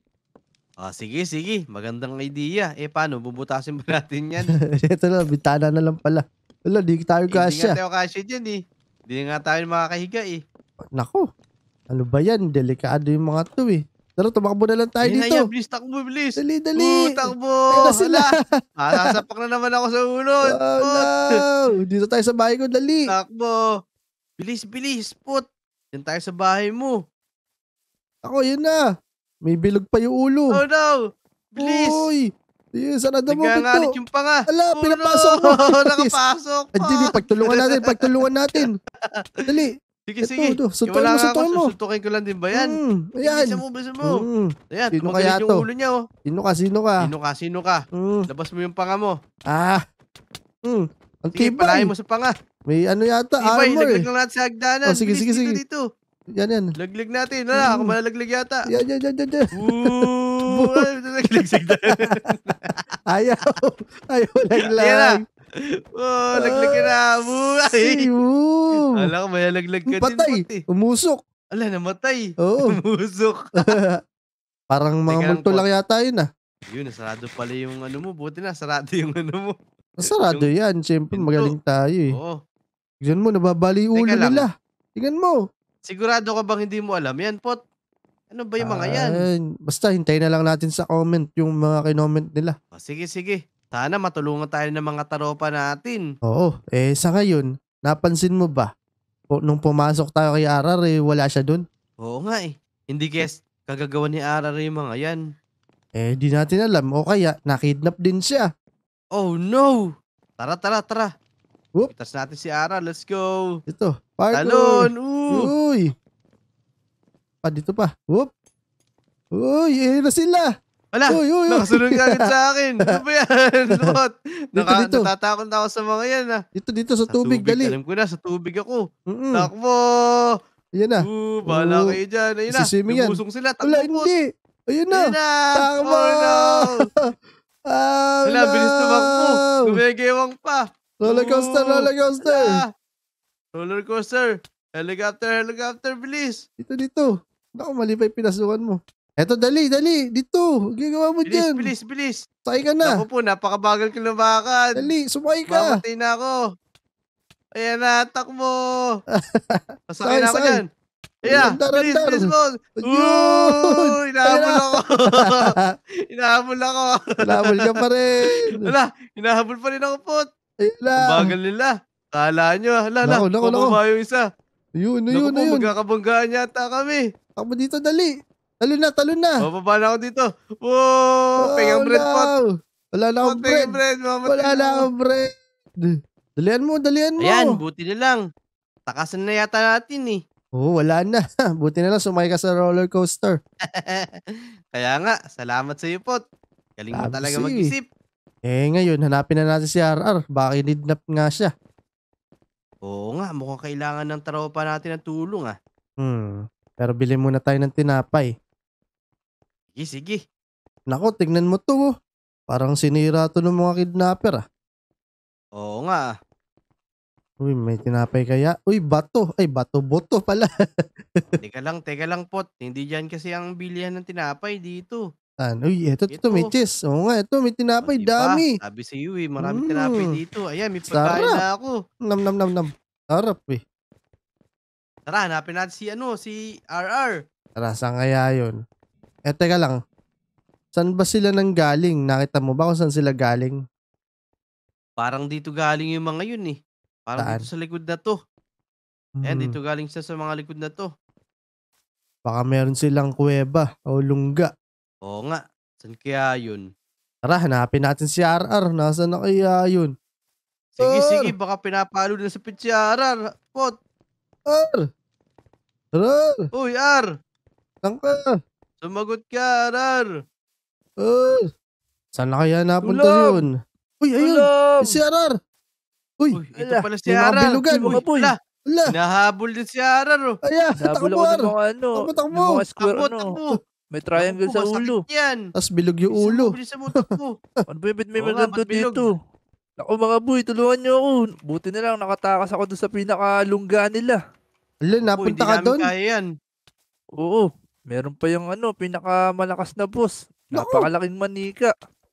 Ah, sige, sige. Magandang idea. Eh, paano? Bubutasin ba natin yan? Ito na, bintana na lang pala. Wala, di tayo Eh, Hindi nga kasya. tayo kasya dyan eh. Hindi nga tayo makakahiga eh. Nako, ano ba yan? Delikado yung mga to eh. Tara, tumakbo na lang tayo na dito. yan, bilis, takbo, bilis. Dali, dali. Oo, takbo. Ayun na sila. Masasapak na naman ako sa ulo. Oh, no. Dito tayo sa bahay ko, dali. takbo. Bilis, bilis, put. Yan tayo sa bahay mo. Ako, yun na. May bilog pa yung ulo. Oh no! Bilis! Uy, yun, sarado mo Nagangalit pinto. yung panga. Ala, Oh, pinapasok no! mo. Nakapasok pa. Hindi, pagtulungan natin, pagtulungan natin. Dali. Sige, Ito, sige. ito, suntukin mo, ako, suntukin mo. susuntukin ko lang din ba yan? Mm, ayan. Bilisan mo, bilisan mo. Mm. Ayan, Sino kaya yung to? ulo niya, oh. Sino ka, sino ka? Sino ka, sino ka? Mm. Labas mo yung panga mo. Ah. Mm. Ang Sige, tibay. palahin mo sa panga. May ano yata, Tibay, armor laglag eh. lang natin sa hagdanan. Oh, sige, Bilis, sige, dito, sige. Dito, Yan, yan. Laglag natin. Wala, ako Mm. malalaglag yata. Yan, yan, yan, yan, yan. Ooh, ay, nalaglag sa hagdanan. Ayaw. Ayaw Ayan na. Laglag. Oh, laglag ka na. Buhay. Siyo. Ala, malalaglag ka din. Patay. Umusok. Ala, namatay. Oo. Umusok. Parang mga Teka lang multo lang yata yun ah. Yun, nasarado pala yung ano mo. Buti na, sarado yung ano mo. Masarado yan. Siyempre, Pinto. magaling tayo eh. Oo. Tignan mo, nababali yung ulo Teka lang. nila. Tignan mo. Sigurado ka bang hindi mo alam yan, Pot? Ano ba yung mga yan? Ay, basta hintayin na lang natin sa comment yung mga kinoment nila. Oh, sige, sige. Sana matulungan tayo ng mga taropa natin. Oo. Eh, sa ngayon, napansin mo ba? O, nung pumasok tayo kay Arar, eh, wala siya dun. Oo nga eh. Hindi guess, kagagawa ni Arar yung mga yan. Eh, di natin alam. O kaya, nakidnap din siya. Oh no! Tara, tara, tara. Whoop. Itas natin si Arar. Let's go. Ito, parkour. Talon! Ooh! Uy! Pa, dito pa. Whoop! Uy, eh na sila. Wala! Uy, uy, uy. Nakasunod ka agad sa akin. Ano ba yan? Pot? Naka, dito. Natatakot na ako sa mga yan ah. Dito, dito sa tubig, dali. Alam ko na, sa tubig ako. Mm-mm. Takbo! Ayan na. Oo, bahala Oo. kayo dyan. Ayun na, Siswimming yan. lumusong sila. Takbo Wala, hindi. Ayun na. Ayun na! Takbo! Oh no! Ah, Wala, bilis tumakbo. Gumegewang pa. Roller coaster, Oo. roller coaster. Ah! Roller coaster. Helicopter, helicopter, bilis. Dito, dito. Naku, mali pa yung pinasukan mo. Eto, dali, dali. Dito. Gagawa mo Bilis, dyan. bilis, bilis. Sakay ka na. Ako po, napakabagal ko lumakad. Dali, sumakay ka. Mamatay na ako. Ayan na, takbo. Sakay, na ako sakay. dyan. Ayan, Andar, bilis, bilis. Yun. Hinahabol Ayan na. ako. hinahabol ako. Labol ka pa rin. Wala, hinahabol pa rin ako po. Ayun na. Ang bagal nila. Kala nyo, hala, hala. Naku, naku, naku. Yung isa. Ayun, Naku ayun, po, ayun. magkakabanggaan yata kami. Takbo dito, dali. Talon na, talon na. Bababa na ako dito. Wow! Pengang bread pot. Wala na akong bread. bread. Wala na na ako. akong bread. Dalian mo, dalian mo. Ayan, buti na lang. Takasan na yata natin eh. Oo, wala na. Buti na lang sumakay ka sa roller coaster. Kaya nga, salamat sa iyo, Pot. Galing mo talaga eh. mag-isip. Eh ngayon, hanapin na natin si RR. Baka kinidnap nga siya. Oo nga, mukhang kailangan ng tropa natin ng tulong ah. Hmm. Pero bilhin muna tayo ng tinapay. Sige, sige. Nako, tignan mo to. oh. Parang sinira to ng mga kidnapper ah. Oo nga. Uy, may tinapay kaya? Uy, bato. Ay, bato-boto pala. teka lang, teka lang, Pot. Hindi dyan kasi ang bilihan ng tinapay dito. Tan. Uy, eto, eto, Ito. may cheese. Oo nga, eto, may tinapay. O, diba? Dami. Sabi sa iyo eh, marami Mm. tinapay dito. Ayan, may pagkain Sarap. na ako. Nam, nam, nam, nam. Sarap eh. Tara, hanapin natin si ano, si RR. Tara, saan kaya yun? Eh, teka lang. Saan ba sila nang galing? Nakita mo ba kung saan sila galing? Parang dito galing yung mga yun eh. Parang Saan? dito sa likod na to. Ayan, Hmm, dito galing siya sa mga likod na to. Baka meron silang kuweba o lungga. Oo nga. Saan kaya yun? Tara, hanapin natin si RR. Nasaan na kaya yun? Sige, Sir! sige. Baka pinapalo na sa pitsi RR. Pot. R! RR! Uy, R. Saan ka? Sumagot ka, RR. R! Saan na kaya napunta Tulong! yun? Uy, ayun! Alam! Si RR! Uy! Uy, ito ala, pala si mga bilugan. Uy, Mga boy. ala, Wala! hinahabol din si RR. Oh. Aya! Takbo, R! mga ano, Takbo, takbo. ng mga square Takbo, ano. takbo. May triangle Naku, sa ulo. yan. Tapos bilog yung ulo. Bilisan mo, mo, takbo. Ano ba yung may maganda dito? Ako mga boy, tulungan niyo ako. Buti na lang nakatakas ako doon sa pinakalungga nila. Ala, napunta hindi ka namin doon? kaya yan. Oo. Meron pa yung ano, pinakamalakas na boss. Naku. Napakalaking manika.